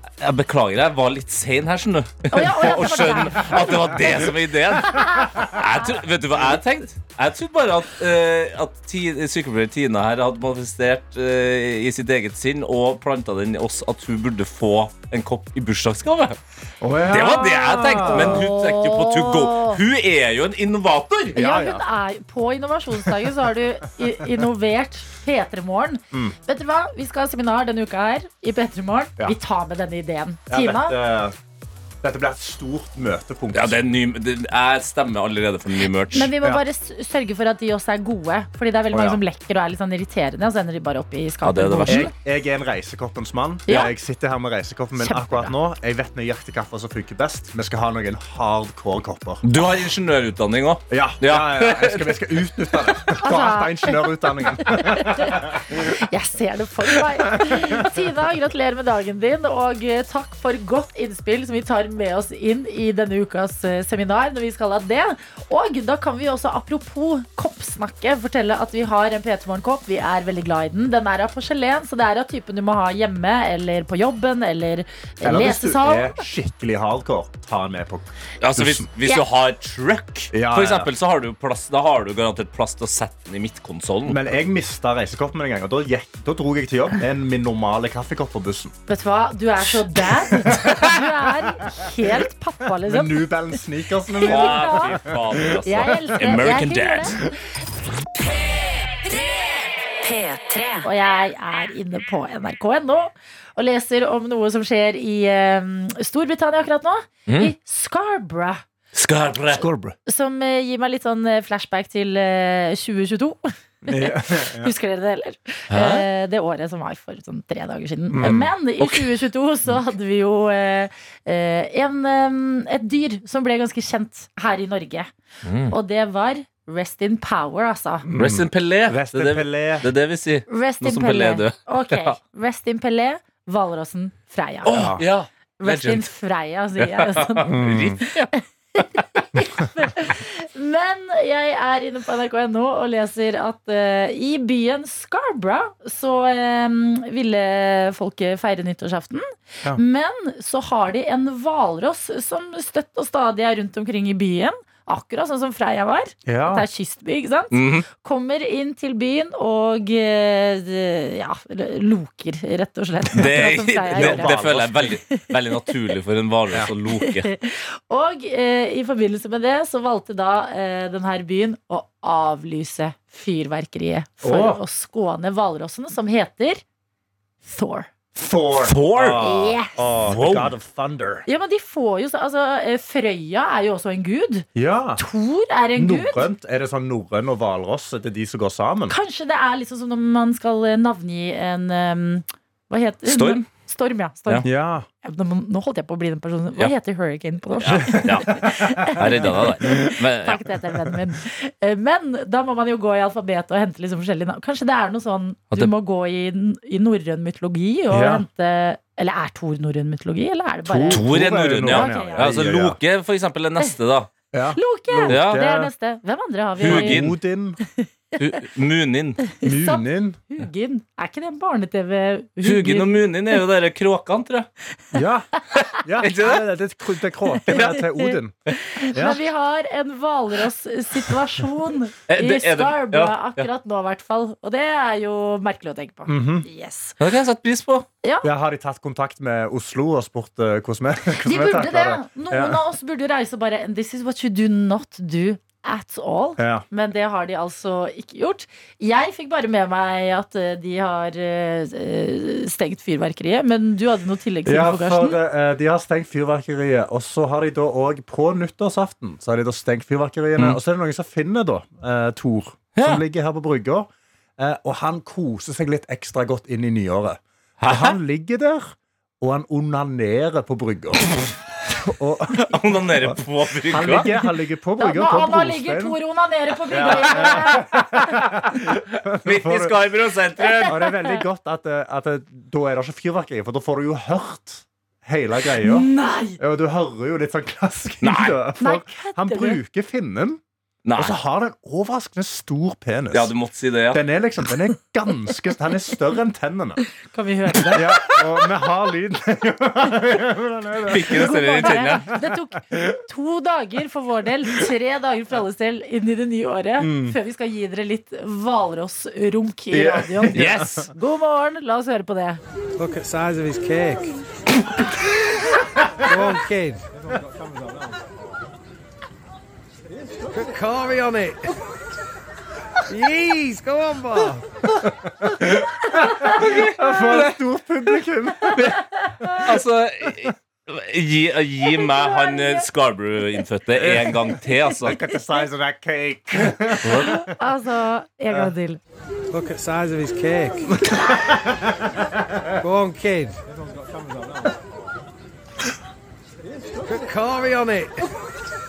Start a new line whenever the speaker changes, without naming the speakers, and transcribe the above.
Jeg beklager, jeg var litt sein her, skjønner du.
Å ja, å ja, det
Og
var
skjønne
det.
at det var det som var ideen. Jeg tror, vet du hva jeg tenkte? Jeg trodde bare at, eh, at ti, sykepleier Tina her hadde manifestert eh, i sitt eget sinn og planta den i oss at hun burde få en kopp i bursdagsgave. Det var det jeg tenkte, men hun tenkte jo på to go. Hun er jo en innovator!
Ja, hun er, på innovasjonsdagen så har du i- innovert P3 Morgen. Vet dere hva? Vi skal ha seminar denne uka her i P3 Morgen.
Ja.
Vi tar med denne ideen.
Ja,
Tima,
dette, dette blir et stort møtepunkt.
Ja, det er ny, det, jeg stemmer allerede for ny merch.
men vi må
Ja.
bare s- sørge for at de også er gode. Fordi det er veldig
Å,
mange
ja.
som lekker og er litt sånn irriterende, og så ender de bare opp i
Ja, det
skapet.
er det verste.
jeg, jeg er en reisekoppens mann.
Ja.
Jeg sitter her med reisekoppen min
Kjempebra.
akkurat nå. Jeg vet nøyaktig hva som funker best. Vi skal ha noen hardcore kopper.
Du har ingeniørutdanning òg.
Ja, ja.
Ja.
ja, Jeg, skal, jeg skal utnytte det.
Altså-
Dataingeniørutdanningen.
Jeg ser det for meg. Tina, gratulerer med dagen din, og eh, takk for godt innspill som vi tar med oss inn i denne ukas eh, seminar. når vi skal ha det. Og da kan vi også, apropos koppsnakke, fortelle at vi har en P3 Morgen-kopp. Vi er veldig glad i den. Den er av porselen, så det er av typen du må ha hjemme eller på jobben eller,
Eller
eller
hvis du
lesesal.
er skikkelig hardcore, ta den med på
Altså, hvis, hvis du
Ja.
har truck,
Ja, ja,
for
ja.
eksempel, så har du, plass, da har du garantert plass til å sette den i midtkonsollen.
Men jeg mista reisekoppen en gang, og da, gikk, da dro jeg til jobb med en- min normale kaffekopp på bussen.
Vet du hva? Du er så dad. Du er helt pappa,
Med
liksom.
New Balance sneakersene mine.
Å, fy fader, altså.
Jeg elsker det.
American
Jeg hyller
Dad.
P3.
Og jeg er inne på nrk.no og leser om noe som skjer i eh, Storbritannia akkurat nå. I Scarborough.
Skarbre.
Som eh, gir meg litt sånn eh, flashback til eh, 2022. Husker dere det, eller? Eh, det året som var for sånn tre dager siden. Men i 2022 så hadde vi jo eh, eh, en, eh, et dyr som ble ganske kjent her i Norge. Og det var Rest in Power, altså.
Rest in Pelé.
Rest
det,
in
er det,
Pelé.
det er det vi sier.
Rest
Nå
in
som Pelé
Pelé.
er død.
Ok, Rest in Pelé, Hvalrossen Freia.
Å, ja.
Rest in
Legend.
Freia, sier jeg. Sånn.
Mm.
Men jeg er inne på nrk.no og leser at eh, i byen Scarborough så eh, ville folket feire nyttårsaften.
Ja.
Men så har de en hvalross som støtt og stadig er rundt omkring i byen. Akkurat sånn som Freia var. Det
Ja.
er kystby, ikke sant?
Mhm.
Kommer inn til byen og eh, ja, loker, rett og slett.
Det,
Akkurat som
det,
Freia
det,
gjorde.
det føler jeg er veldig, veldig naturlig for en hvalross å loke.
Og eh, i forbindelse med det så valgte da eh, denne byen å avlyse fyrverkeriet for
Åh.
å skåne hvalrossene, som heter Thor.
Thor.
Thor?
Ah,
Yes.
ah,
Wow.
the God of Thunder.
Ja, men de får jo så Altså, eh, Frøya er jo også en gud.
Ja.
Thor er en gud.
Norrønt. Er det sånn norrøn og hvalross? Er det de som går sammen?
Kanskje det er liksom som når man skal eh, navngi en ehm, Hva heter
Storm?
Storm, ja. Storm.
Ja.
Nå, nå holdt jeg på å bli den personen.
Ja.
Hva heter hurricane på norsk?
Ja. Jeg redda deg der. Men, ja.
Takk, dette er vennen min. Eh, Men da må man jo gå i alfabetet og hente liksom forskjellige navn. Kanskje det er noe sånn
At
du
det-
må gå i, n- i norrøn mytologi og
Ja.
hente Eller er Thor norrøn mytologi, eller er det bare
Thor er norrøn, ja.
norrøn,
ja. Altså, Loke for eksempel er neste, da.
Ja.
Loke!
Ja.
Det er neste. Hvem andre har vi?
Hugin.
Odin.
Hu- Munin.
Sant.
Munin.
Hugin. Er ikke det en barne-TV?
Hugin og Munin er jo dere kråkene, tror jeg.
Ja. ja.
Ikke det?
Det er kr- det er kråkene til Odin. ja.
Men vi har en hvalross-situasjon
Eh,
i
det er det-
Scarborough
ja, ja.
akkurat nå, i hvert fall. Og det er jo merkelig å tenke på.
Mhm.
Yes.
Ja, Det kan jeg sette pris på.
Ja, har de tatt kontakt med Oslo og spurt eh, hvordan vi
De
hvordan vi
burde det.
takler
Noen
Ja.
av oss burde jo reise og bare This is what you do not do at all.
Ja.
Men det har de altså ikke gjort. Jeg fikk bare med meg at eh, de har eh, eh, stengt fyrverkeriet, men du hadde noe tillegg til
Ja,
ja,
for eh, De har stengt fyrverkeriet, og så har de da òg på nyttårsaften Så har de da stengt fyrverkeriene.
Mm.
Og så er det noen som finner da eh, Tor,
Ja.
som ligger her på brygga. eh, og han koser seg litt ekstra godt inn i nyåret. Og han ligger der, og han onanerer på brygga. og
Han er nede på
han
brygga.
ligger, han ligger på
Da,
brygga.
nå,
på
nå ligger
brosteinen.
Torona nede på brygga.
Midt i Skarbro sentrum.
Og det er veldig godt at, eh, at eh, da er det ikke fyrverkeri, for da får du jo hørt hele greia.
Nei!
Ja, og du hører jo litt sånn klasking.
Nei.
da,
Nei,
for han
kødder du?
bruker finnen,
Nei.
og så har han en overraskende stor penis.
Altså, Ja, du måtte si det, ja.
Den er liksom, den er ganske Han er større enn tennene.
Kan vi høre det?
Ja, og vi har lyden.
Pikken ser i tennene.
Det tok to dager for vår del, tre dager for alles del inn i det nye året,
Mm.
før vi skal gi dere litt hvalrossrunk i
Ja.
radioen.
Yes!
God morgen, la oss høre på det.
Look at the size of his cake. Go on, kid. Put Carvey on it. Jeez, go on, Bob.
For et stort publikum.
Altså Gi, gi meg han eh, Scarborough-innfødte en gang til, altså.
Look at the size of that cake.
Altså, en gang til.
Look at the size of his cake. Go on, kid. Put Carvey on it.